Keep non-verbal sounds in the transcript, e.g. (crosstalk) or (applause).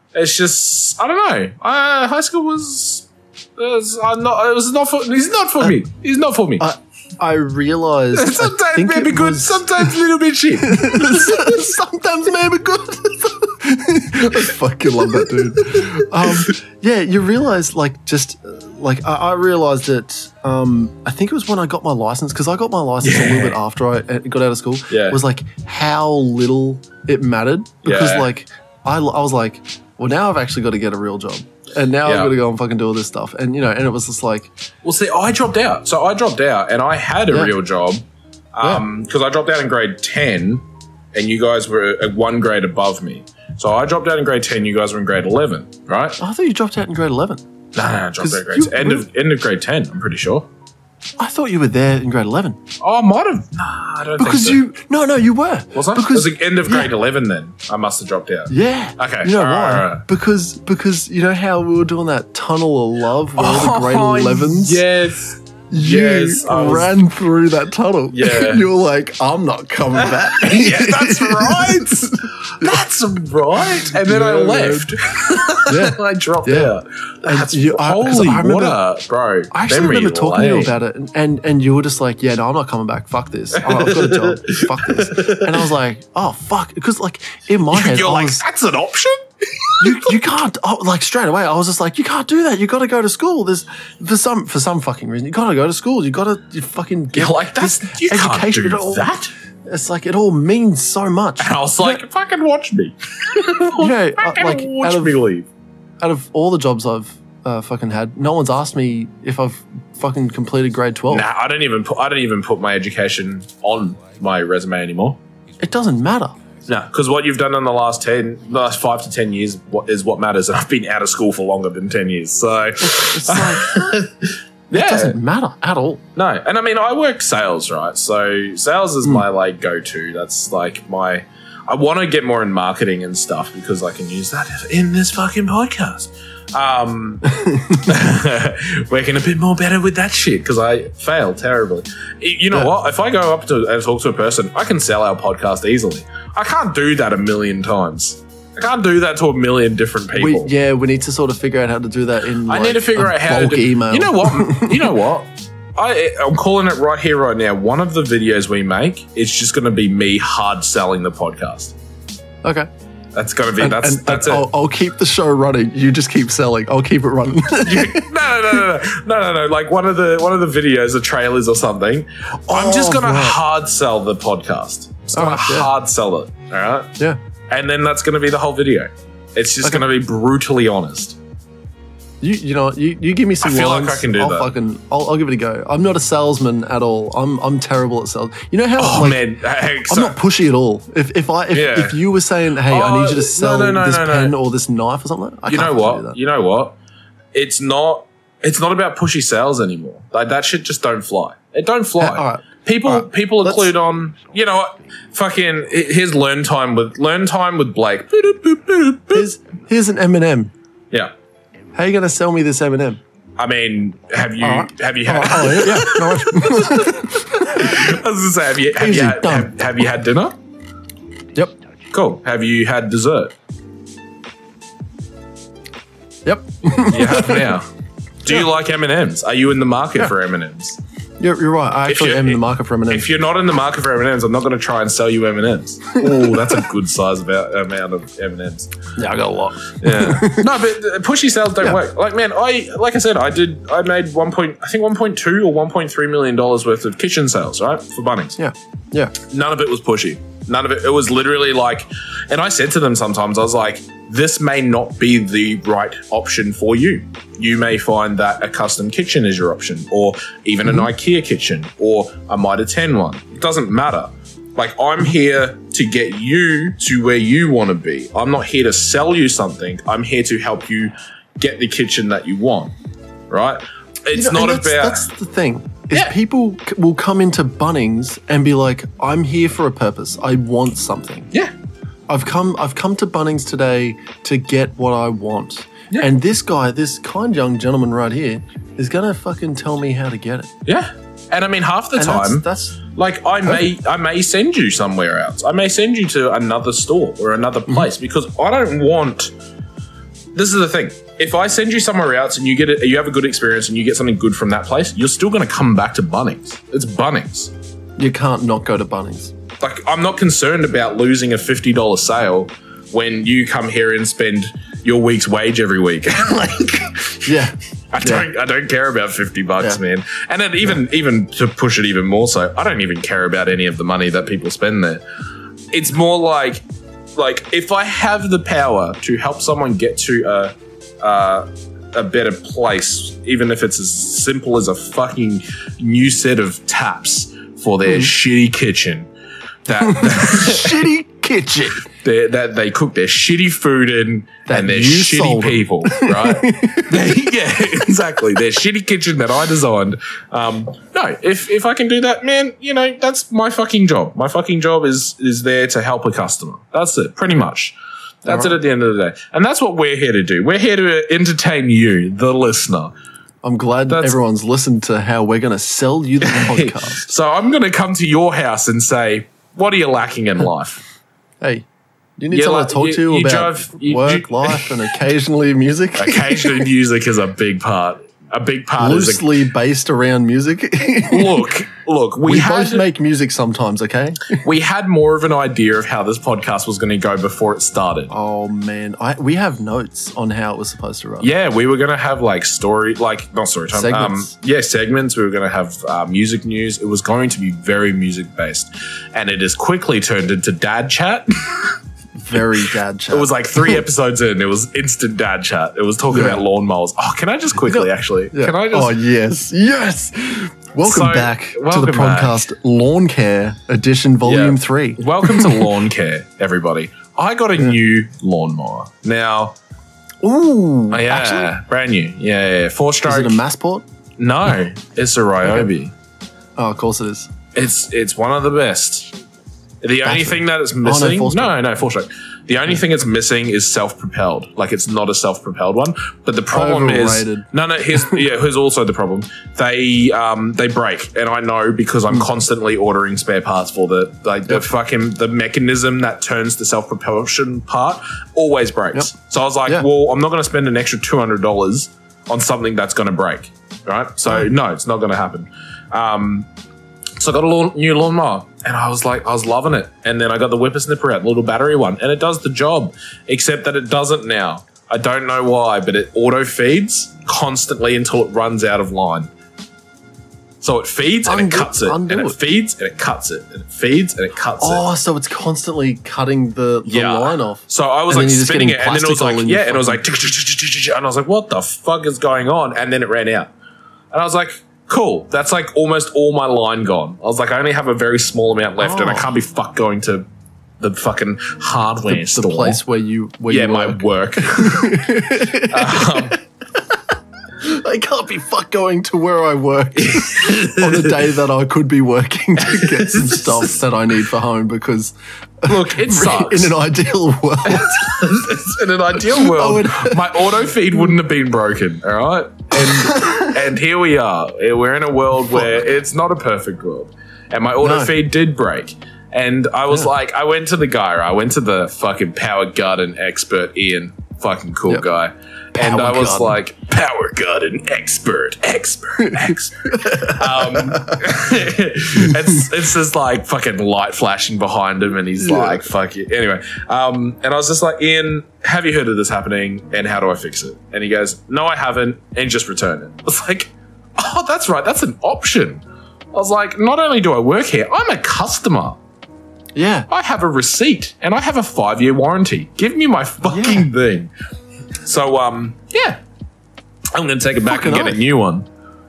It's just I don't know. Uh, high school was. was- I'm not, it was not for. He's not Uh, for me. He's not for me. I I realized. I (laughs) sometimes uh, think maybe it good. was- Sometimes a little (laughs) bit shit. (laughs) sometimes maybe good. (laughs) I fucking love that dude. Um, yeah, you realize like just uh, like I, I realized that um, I think it was when I got my license because I got my license a Yeah. little bit after I uh, got out of school. Yeah. was like how little it mattered because Yeah. like I, l- I was like, well now I've actually got to get a real job and now Yeah. I've got to go and fucking do all this stuff and you know and it was just like Well, see, I dropped out. So I dropped out and I had a Yeah. real job because I dropped out in grade 10 Um, and you guys were uh, one grade above me. So I dropped out in grade 10, you guys were in grade 11, right? I thought you dropped out in grade eleven. No, no, no, I dropped out 'Cause in grade you- 10. End of, end of grade 10, I'm pretty sure. I thought you were there in grade eleven Oh, I might have. Nah, I don't because think so. you no no you were Was I? because it was the end of grade 11 then. I must have dropped out. Yeah. Okay, You know alright, why? alright. Because because you know how we were doing that tunnel of love where all the grade Oh, (laughs) elevens. Yes. You yes, I was- ran through that tunnel. (laughs) Yeah. You're like, I'm not coming back. (laughs) Yeah, (laughs) that's right. That's right. And then I Yeah, man. left. yeah. (laughs) I dropped Yeah. out. That's you- I- 'cause holy I remember- water, bro. I actually Memory remember talking to you lane. about it, and, and and you were just like, "Yeah, no, I'm not coming back. Fuck this. I- I've got a job. fuck this." And I was like, "Oh fuck," because like in my head, (laughs) (laughs) You're I like, was, that's an option. you, you can't oh, like straight away. I was just like, you can't do that. You got to go to school. There's for some for some fucking reason, you got to go to school. You got to you fucking get You're like, that's this you can't do It all- that. It's like it all means so much. And I was like, fucking watch me. You know, uh, Fucking like watch out of, me leave. out of all the jobs I've uh, fucking had, no one's asked me if I've fucking completed grade twelve. Nah, I don't even put. I don't even put my education on my resume anymore. It doesn't matter. No, because what you've done in the last ten, the last five to ten years, what is what matters. And I've been out of school for longer than ten years, so (laughs) It's like yeah, it doesn't matter at all. No, and I mean I work sales, right? So sales Hmm. is my like go-to. That's like my I want to get more in marketing and stuff because I can use that in this fucking podcast. (laughs) Um, (laughs) working a bit more better with that shit because I fail terribly. Y- You know Yeah. what? If I go up to and talk to a person, I can sell our podcast easily. I can't do that a million times. I can't do that to a million different people. We, yeah, we need to sort of figure out how to do that in. I need to figure out how to bulk do, email. You (laughs) know what? you know what? I, I'm calling it right here, right now. One of the videos we make, it's just going to be me hard selling the podcast. Okay. That's going to be that's that's it. I'll, I'll keep the show running. You just keep selling. I'll keep it running. You- no, no, no, no, no, no, no, no. Like one of the one of the videos, the trailers or something. I'm just Oh, going to right. Oh, hard sell the podcast. Just going Alright, to yeah. hard sell it. All right, (laughs) yeah. and then that's going to be the whole video. It's just Okay. going to be brutally honest. You you know you, you give me some I feel like lines. I can do will that. fucking I'll, I'll give it a go. I'm not a salesman at all. I'm I'm terrible at sales. You know how Oh like, man, Hey, (laughs) I'm so- not pushy at all. If if I if, Yeah. if you were saying hey Oh, I need you no, to sell no, no, this no, no. pen or this knife or something, I you know can't fucking what? You know what? It's not. It's not about pushy sales anymore. Like that shit just don't fly. It don't fly. all right. People All right. people are Let's- clued on. You know what? Fucking he- here's learn time with learn time with Blake. Boop, doop, boop, doop, boop. Here's here's an M and m Yeah. How you gonna sell me this M and (laughs) M? I mean, have you All right. have you Oh, had? oh, yeah, no worries. I was gonna say, have you have Easy, you had, done. have, have you had dinner? yep, (laughs) Cool. Have you had dessert? yep. (laughs) You have now. Do you like M and M's? Are you in the market for M and M's? You're, you're right. I actually you- am in the market for M and m If you're not in the market for M and M's, I'm not going to try and sell you M and (laughs) M's. Oh, that's a good size about amount of M and M's. Yeah, I got a lot. Yeah. (laughs) no, but uh, pushy sales don't Yeah. work. Like, man, I like I said, I did. I made one point, I think one point two or one point three million dollars worth of kitchen sales, right, for Bunnings. Yeah, yeah. None of it was pushy. None of it. It was literally like, and I said to them sometimes, I was like, this may not be the right option for you. You may find that a custom kitchen is your option, or even Mm-hmm. an IKEA kitchen, or a Mitre 10 one. It doesn't matter. Like, I'm here to get you to where you want to be. I'm not here to sell you something. I'm here to help you get the kitchen that you want, right? It's You know, not and about. that's, that's the thing is Yeah. people c- will come into Bunnings and be like, "I'm here for a purpose. I want something. yeah. I've come. I've come to Bunnings today to get what I want." Yeah. And this guy, this kind young gentleman right here, is gonna fucking tell me how to get it. Yeah. And I mean, half the And that's- time, that's like I may I may send you somewhere else. I may send you to another store or another Mm-hmm. place because I don't want This is the thing. If I send you somewhere else and you get it you have a good experience and you get something good from that place, you're still going to come back to Bunnings. It's Bunnings. you can't not go to Bunnings. Like I'm not concerned about losing a $50 sale when you come here and spend your week's wage every week. (laughs) like (laughs) Yeah, I don't I don't care about fifty bucks, Yeah. man. And then even even to push it even more so, I don't even care about any of the money that people spend there. It's more like like if I have the power to help someone get to a uh, a better place, even if it's as simple as a fucking new set of taps for their shitty kitchen. That, shitty kitchen. that that they cook their shitty food in That and they're you shitty sold 'em. (laughs) people, right? yeah, exactly. Their shitty kitchen that I designed. Um, no, if if I can do that, man, you know that's my fucking job. My fucking job is is there to help a customer. That's it, pretty much. That's it at the end of the day, and that's what we're here to do. We're here to entertain you, the listener. I'm glad That's- everyone's listened to how we're going to sell (laughs) you the podcast. So I'm going to come to your house and say, "What are you lacking in life?" (laughs) Hey, you need Yeah, someone like, to talk you- to you about drive- you- work, you- life, (laughs) and occasionally music. Occasionally, music is a big part. A big part is a, Loosely based around music. (laughs) we look, look. We, had, both make music sometimes, okay? we had more of an idea of how this podcast was going to go before it started. Oh man, I, we have notes on how it was supposed to run. Yeah, we were gonna have like story, like not story time. Segments. Um, yeah, segments. We were gonna have uh, music news. It was going to be very music based, and it has quickly turned into dad chat. Very dad chat. (laughs) it was like (laughs) three episodes in. It was instant dad chat. It was talking Yeah. about lawnmowers. Oh, can I just quickly actually? Yeah. Can I oh yes, just? yes. Welcome So, back to welcome the back. podcast Lawn Care Edition, Volume Yeah. Three. Welcome (laughs) to lawn care, everybody. I got a new lawnmower now. Ooh, Oh, Yeah, actually, brand new. Yeah, yeah, yeah. four Oh, is it stroke. a Massport? no, it's a Ryobi. Oh, of course it is. It's it's one of the best. The only Battery. Oh, thing that it's missing, full stroke. no, no, full stroke. The only thing it's missing is self-propelled. Like it's not a self-propelled one. But the problem Overrated. is, no, no. (laughs) Here's yeah. Here's also the problem. They um they break, and I know because Hmm. I'm constantly ordering spare parts for the like the fucking the mechanism that turns the self-propulsion part always breaks. So I was like, Yeah. well, I'm not going to spend an extra two hundred dollars on something that's going to break, right? So no, it's not going to happen. Um, so I got a lawn, new lawnmower, and I was like, I was loving it. And then I got the whippersnipper out, the little battery one, and it does the job, except that it doesn't now. I don't know why, but it auto feeds constantly until it runs out of line. So it feeds and Undo- it cuts it, and undo it, it. feeds and it cuts it, and it feeds and it cuts it. Oh, so it's constantly cutting the, the Yeah. line off. So I was And then like you're just spinning it, getting and then it was plastic all like, in your yeah, and it was like, and I was like, what the fuck is going on? And then it ran out, and I was like, cool, that's like almost all my line gone. I was like, I only have a very small amount left, and I Oh. can't be fuck going to the fucking hardware The, store. the place where you where yeah, you my work. (laughs) work. Um, I can't be fuck going to where I work (laughs) on the day that I could be working to get some stuff that I need for home because look, (laughs) it sucks. in an ideal (laughs) world, in an ideal world, I would- my auto feed wouldn't have been broken. All right, (laughs) and and here we are. We're in a world where it's not a perfect world, and my auto No. feed did break. And I was like, I went to the guy. I went to the fucking power garden expert, Ian, fucking cool Yep. guy. and Power I was garden. like, power garden expert, expert, expert. (laughs) um, (laughs) it's it's just like fucking light flashing behind him, and he's Yeah. like, fuck you. Anyway, um, and I was just like, Ian, have you heard of this happening? And how do I fix it? And he goes, No, I haven't, and just return it. I was like, Oh, that's right, that's an option. I was like, Not only do I work here, I'm a customer. yeah, I have a receipt and I have a five year warranty. Give me my fucking thing. So, um, yeah. I'm going to take it back and Fucking get a oath. new one.